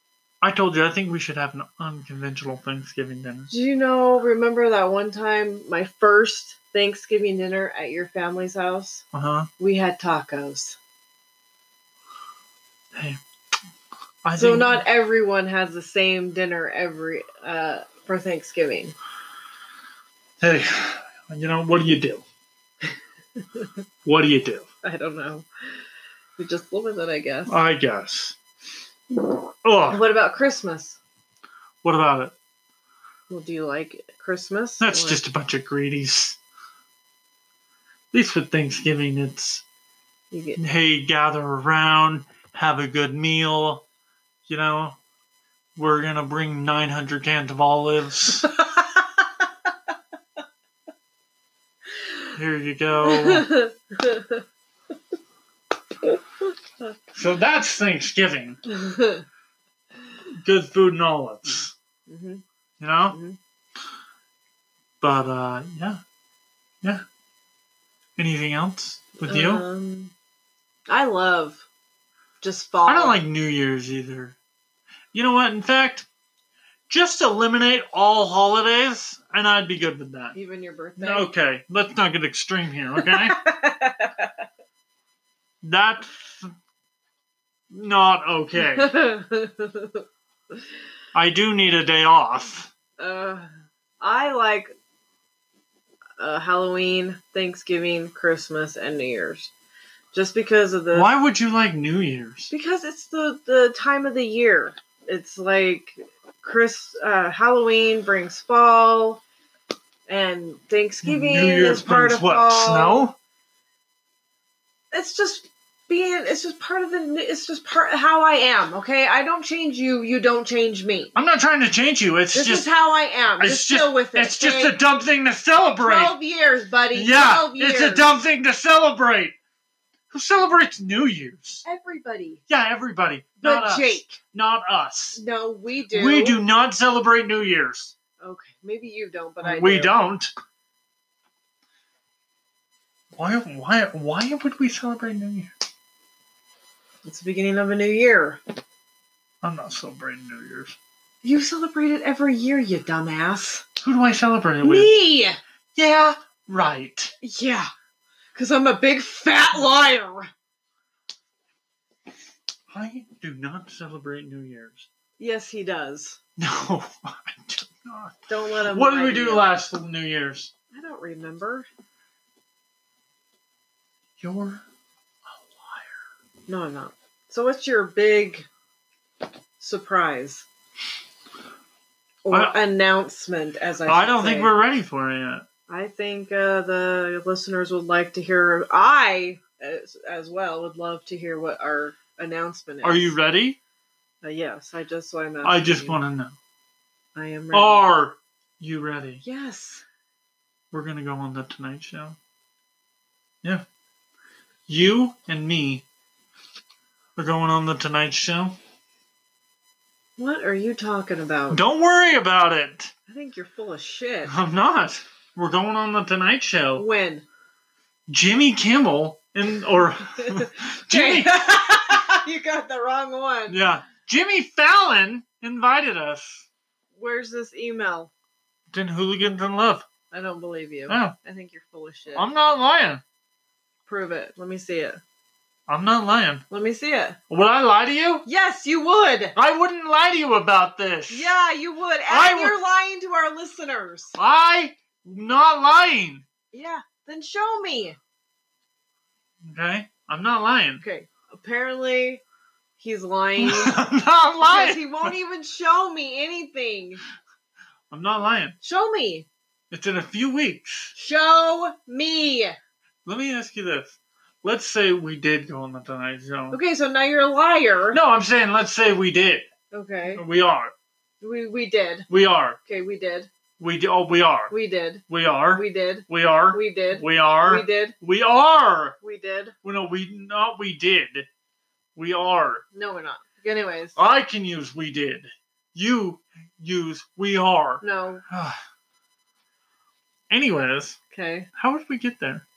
I told you, I think we should have an unconventional Thanksgiving dinner. Do you know, remember that one time, my first Thanksgiving dinner at your family's house? Uh huh. We had tacos. I So think- not everyone has the same dinner every uh, for Thanksgiving. hey, you know, what do you do? what do you do? I don't know. We just live with it, I guess. I guess. Oh, What about Christmas? what about it? Well, do you like Christmas? That's Or- just a bunch of greedies. At least with Thanksgiving, it's you get hey, gather around, have a good meal. You know, we're gonna bring 900 cans of olives. Here you go. so that's Thanksgiving. hmm Good food and olives. you know Mhm. but uh yeah yeah anything else with you Um, I love just fall. i don't like new year's either you know what in fact just eliminate all holidays and i'd be good with that even your birthday. okay let's not get extreme here okay that's not okay i do need a day off uh, I like uh, Halloween, Thanksgiving, Christmas, and New Year's, just because of the why would you like new year's Because it's the the time of the year. It's like Chris uh, Halloween brings fall, and Thanksgiving new year's is part brings of what fall. snow It's just being. It's just part of the. It's just part of how I am. Okay, I don't change you. You don't change me. i'm not trying to change you it's this just is how I am. it's Just, just- deal with it. It's just okay? a dumb thing to celebrate. twelve years, buddy. yeah, twelve years. it's a dumb thing to celebrate. Who celebrates New Year's? Everybody. Yeah, everybody. Not But us. Jake. Not us. No, we do. We do not celebrate New Year's. Okay, maybe you don't, but I. we do. not Why? Why? Why would we celebrate New Year? It's the beginning of a new year. I'm not celebrating New Year's. You celebrate it every year, you dumbass. Who do I celebrate it with? Me. Yeah, right. Yeah, because I'm a big fat liar. I do not celebrate New Year's. Yes, he does. No, I do not. Don't let him. What did lie we to do you. last New Year's? I don't remember. You're a liar. No, I'm not. So, what's your big surprise or I- announcement? As I, I, should don't say? think we're ready for it yet. I think uh, the listeners would like to hear. I as, as well would love to hear what our announcement is. Are you ready? Uh, yes, I just so I'm. I asking just you. want to know. I am ready. Are you ready? yes. We're going to go on the Tonight Show. Yeah. You and me are going on the Tonight Show. What are you talking about? Don't worry about it. I think you're full of shit. I'm not. We're going on the Tonight Show. when? Jimmy Kimmel and or Jimmy you got the wrong one. Yeah. Jimmy Fallon invited us. Where's this email? Then hooligans in love. I don't believe you. No, I think you're full of shit. I'm not lying. Prove it. Let me see it. I'm not lying. Let me see it. Would I lie to you? Yes, you would. I wouldn't lie to you about this. Yeah, you would. And I would- you're lying to our listeners. I'm not lying. Yeah, then show me. Okay? I'm not lying. Okay. Apparently, he's lying. I'm not because lying. he won't even show me anything. I'm not lying. Show me. It's in a few weeks. Show me. Let me ask you this. Let's say we did go on the Tonight Show. Okay, so now you're a liar. No, I'm saying let's say we did. Okay. We are. We we did. We are. Okay, we did. We do. Oh, we are. We did. We are. We did. We are. We did. We are. We did. We are. We did. Well, no, we not. We did. We are. No, we're not. Anyways. I can use we did. You use we are. No. Anyways, Okay. how would we get there?